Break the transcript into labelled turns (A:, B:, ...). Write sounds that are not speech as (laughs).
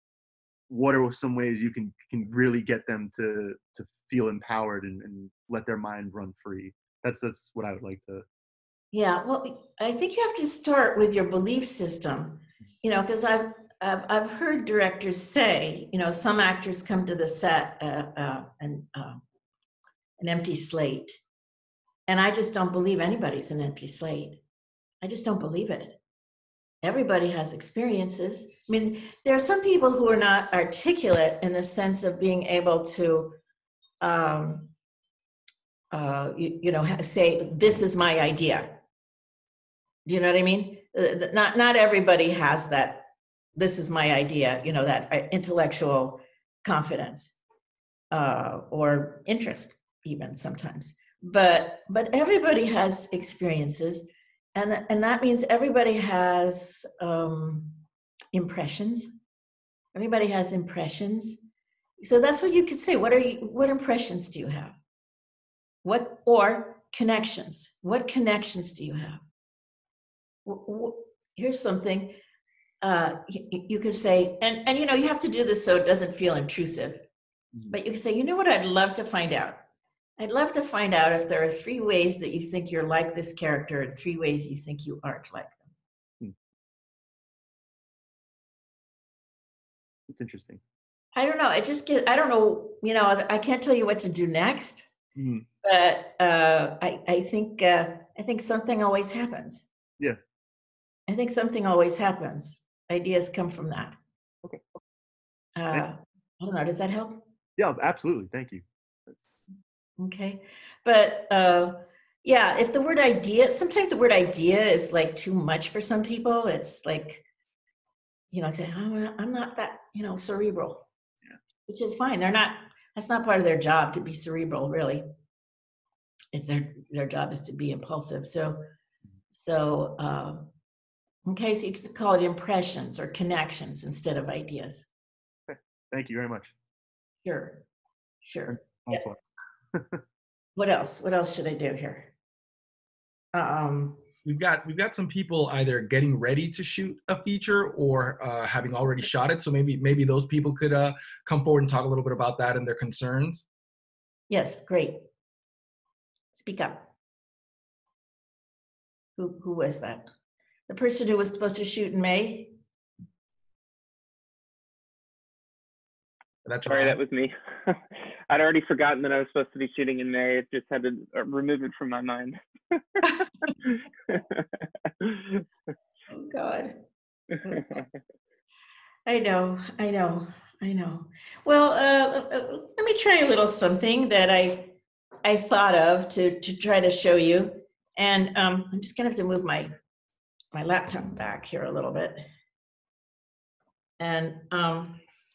A: what are some ways you can can really get them to to feel empowered and, and let their mind run free? That's that's what I would like to.
B: Yeah, well, I think you have to start with your belief system, you know, because I've, I've I've heard directors say, you know, some actors come to the set uh, uh, and uh, an empty slate, and I just don't believe anybody's an empty slate. I just don't believe it. Everybody has experiences. I mean, there are some people who are not articulate in the sense of being able to um, uh, you, you know, say, this is my idea. Do you know what I mean? Uh, Not, not everybody has that, this is my idea, you know, that uh, intellectual confidence uh, or interest even sometimes. But, but everybody has experiences and, and that means everybody has um, impressions. Everybody has impressions. So that's what you could say. What are you, what impressions do you have? What or connections? What connections do you have? W- Here's something uh, you, you could say, and and you know you have to do this so it doesn't feel intrusive. But you can say, you know what? I'd love to find out. I'd love to find out if there are three ways that you think you're like this character, and three ways you think you aren't like them.
A: It's interesting.
B: I don't know. I just get. I don't know. You know, I can't tell you what to do next.
A: Mhm.
B: but uh, I, I think uh, I think something always happens.
A: Yeah.
B: I think something always happens. Ideas come from that.
A: Okay.
B: Uh, I don't know. Does that help?
A: Yeah, absolutely. Thank you.
B: Okay. But uh, yeah, if the word idea, sometimes the word idea is like too much for some people. It's like, you know, say, I'm not, I'm not that, you know, cerebral, which is fine. They're not. That's not part of their job to be cerebral, really. It's their their job is to be impulsive. So, so um, okay, so you could call it impressions or connections instead of ideas.
A: Thank you very much.
B: Sure, sure.
A: Waz.
B: What else? What else should I do here? Um,
C: we've got we've got some people either getting ready to shoot a feature or uh, having already shot it. So maybe maybe those people could uh, come forward and talk a little bit about that and their concerns.
B: Yes, great. Speak up. Who who was that? The person who was supposed to shoot in May?
C: That's
D: Sorry, that was me. (laughs) I'd already forgotten that I was supposed to be shooting in May. It just had to uh, remove it from my mind. (laughs)
B: Oh God. (laughs) I know, I know, I know. Well, uh, uh, let me try a little something that I I thought of to to try to show you. And um, I'm just gonna have to move my my laptop back here a little bit. And um,